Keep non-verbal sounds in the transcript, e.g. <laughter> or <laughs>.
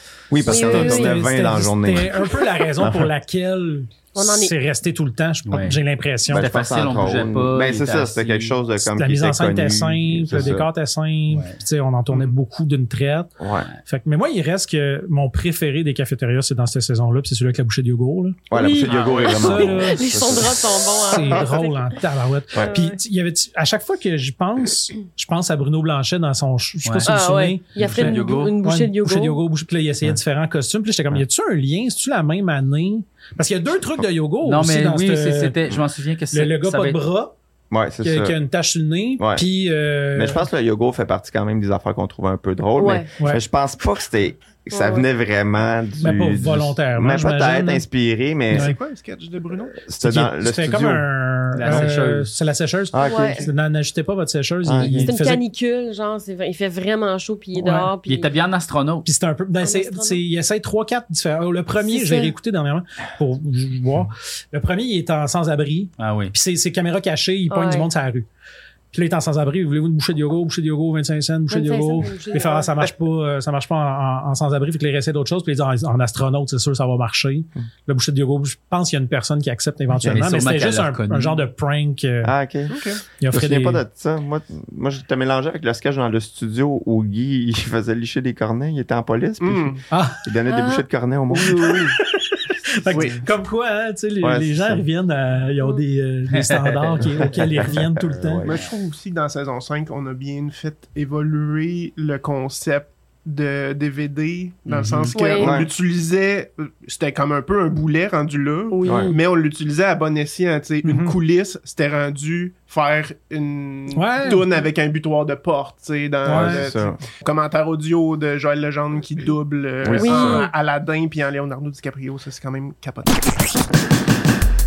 Oui, parce Oui, qu'on oui, tournait C'était- 20 dans la c'était- journée. Ben, C'était un peu la raison <laughs> pour laquelle On en est- c'est resté tout le temps, je- Ouais. j'ai l'impression. Ben, je C'était pense, facile, on entre bougeait autres. pas, Ben, il c'est était ça, c'était assis. quelque chose de comme la qui mise en était scène était connu, simple, c'est le ça. Mm. décor était simple, Ouais. puis tu sais, on en tournait beaucoup d'une traite. Ouais. Fait que- mais moi, il reste que mon préféré des cafétérias, c'est dans cette saison-là, puis c'est celui avec la bouchée de yogourt. là. Ouais, la Oui. bouchée de yogourt est Ah, Ça, vraiment... là, Les sons de rock sont C'est bons. hein. drôle en tabarouette. Ouais. Puis tu- il y avait tu- à chaque fois que j'y pense, je pense à Bruno Blanchet dans son ch- je sais pas Ouais. si vous vous Ah ouais. souvenez. Il a fait Bouchée une, de yogourt. une bouchée Ouais, de yogourt. Bouchée de yogourt, bouchée- puis là, il essayait différents costumes. Puis là, j'étais comme, y a-tu un lien? C'est-tu la même année? Parce qu'il y a deux trucs de yogourt Non, aussi mais dans oui, cette- c'est- c'était. Je m'en souviens que le, c'est- le gars pas ça va de être- bras, Ouais, c'est qui a, ça. qui a une tache sur le nez. Ouais. Puis, euh, Mais je pense que le yogourt fait partie quand même des affaires qu'on trouve un peu drôles. Ouais. Mais, Ouais. mais je pense pas que c'était. que Ça Ouais, venait vraiment du. Mais pas du- volontairement, Mais j'imagine. hein. peut-être inspiré, mais Ouais. C'est quoi le sketch de Bruno? c'était qui- dans le c'était studio. comme un. La euh, sécheuse. C'est la sécheuse. Ah, ok. Ouais. C'est- n'en- N'ajoutez pas votre sécheuse. il, Ah, ok. il C'est une faisait- canicule, genre, c'est- il fait vraiment chaud, puis il est Ouais. dehors. Puis Il était bien en astronaute. Puis c'est un peu. ben, c'est- astronaute. c'est- il essaie trois, quatre différents. Le premier, C'est j'ai ça. réécouté dernièrement pour voir. Le premier, il est en sans-abri. Ah oui. Puis c'est- c'est caméra cachée, il pointe Ouais. du monde sur la rue. Puis là, il est en sans-abri. Voulez-vous une bouchée de yogourt, bouchée de yogourt, 25 cents, bouchée de 25 cents, yogourt. une bouchée de Les faire, yogourt. ça marche pas, euh, ça marche pas en, en- en sans-abri. Fait que les essaient d'autres choses. Puis ils disent, en, en astronaute, c'est sûr, ça va marcher. Hmm. La bouchée de yogourt, je pense qu'il y a une personne qui accepte éventuellement. Mais Mais sûrement c'était qu'elle juste l'a un, reconnu. un genre de prank. euh, Ah, ok. il Je me offrait souviens des... pas de ça. Moi, moi j'étais mélangé avec le sketch dans le studio où Guy il faisait licher des cornets. Il était en police. Puis Hmm. Il donnait des Ah. bouchées de cornets au monde. Fait que, Comme quoi, hein, tu sais, les, Ouais, les c'est gens ça. reviennent à- ils ont des, euh, des standards <laughs> qui- auxquels ils reviennent Ben, tout le temps. Ouais. Mais je trouve aussi que dans saison 5, on a bien fait évoluer le concept de DVD, dans le Mhm. sens qu'on Oui. Ouais. l'utilisait, c'était comme un peu un boulet rendu là, Oui. Ouais. mais on l'utilisait à bon escient. tu sais. Mhm. Une coulisse, c'était rendu faire une Ouais. toune avec un butoir de porte, tu sais, dans <laughs> Ouais, le- c'est ça. commentaire audio de Joël Legendre qui double euh, Oui, c'est en ça. Aladdin puis en Leonardo DiCaprio, ça c'est quand même capoté.